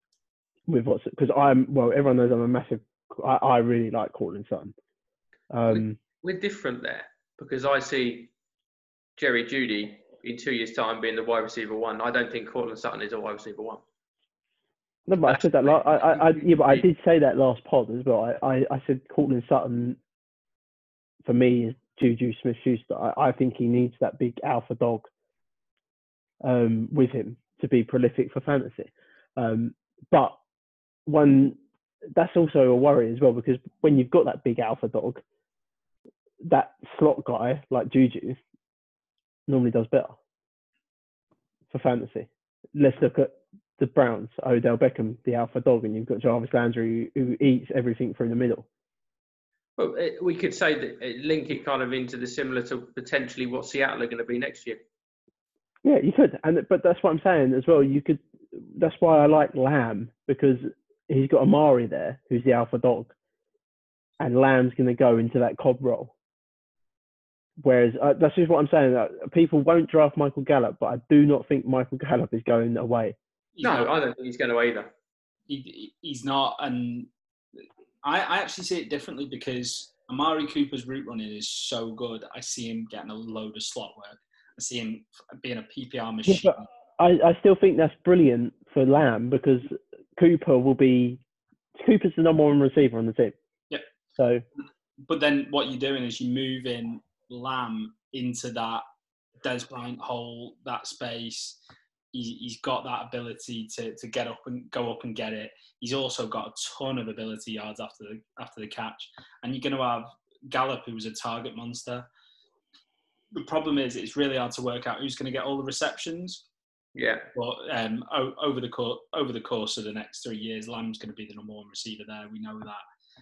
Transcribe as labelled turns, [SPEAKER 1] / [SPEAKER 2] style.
[SPEAKER 1] with what's because I'm well. Everyone knows I'm a massive. I, I really like Courtland Sutton. Um,
[SPEAKER 2] We're different there because I see Jerry Jeudy in two years' time being the wide receiver one. I don't think Courtland Sutton is a wide receiver one.
[SPEAKER 1] No, but I said that. la- I, I, I, yeah, but I did say that last pod as well. I, I, I said Courtland Sutton, for me, is Juju Smith-Schuster. I, I think he needs that big alpha dog um, with him to be prolific for fantasy. Um, but when that's also a worry as well because when you've got that big alpha dog, that slot guy like Juju normally does better for fantasy. Let's look at the Browns, Odell Beckham, the alpha dog, and you've got Jarvis Landry who, who eats everything through the middle.
[SPEAKER 2] Well, eh, we could say that eh, link it kind of into the similar to potentially what Seattle are going to be next year.
[SPEAKER 1] Yeah, you could, and but that's what I'm saying as well. You could. That's why I like Lamb because he's got Amari there, who's the alpha dog, and Lamb's going to go into that Cobb role. Whereas uh, that's just what I'm saying. That people won't draft Michael Gallup, but I do not think Michael Gallup is going away.
[SPEAKER 2] No, I don't think he's going to either.
[SPEAKER 3] he, he's not. And I, I actually see it differently because Amari Cooper's route running is so good. I see him getting a load of slot work. I see him being a PPR machine.
[SPEAKER 1] but- I, I still think that's brilliant for Lamb because Cooper will be Cooper's the number one receiver on the team.
[SPEAKER 3] Yep.
[SPEAKER 1] So
[SPEAKER 3] But then what you're doing is you're moving Lamb into that Dez Bryant hole, that space. He, he's got that ability to, to get up and go up and get it. He's also got a ton of ability yards after the after the catch. And you're going to have Gallup, who's a target monster. The problem is, it's really hard to work out who's going to get all the receptions.
[SPEAKER 2] Yeah.
[SPEAKER 3] But um, o- over the course over the course of the next three years, Lamb's going to be the number one receiver there. We know that.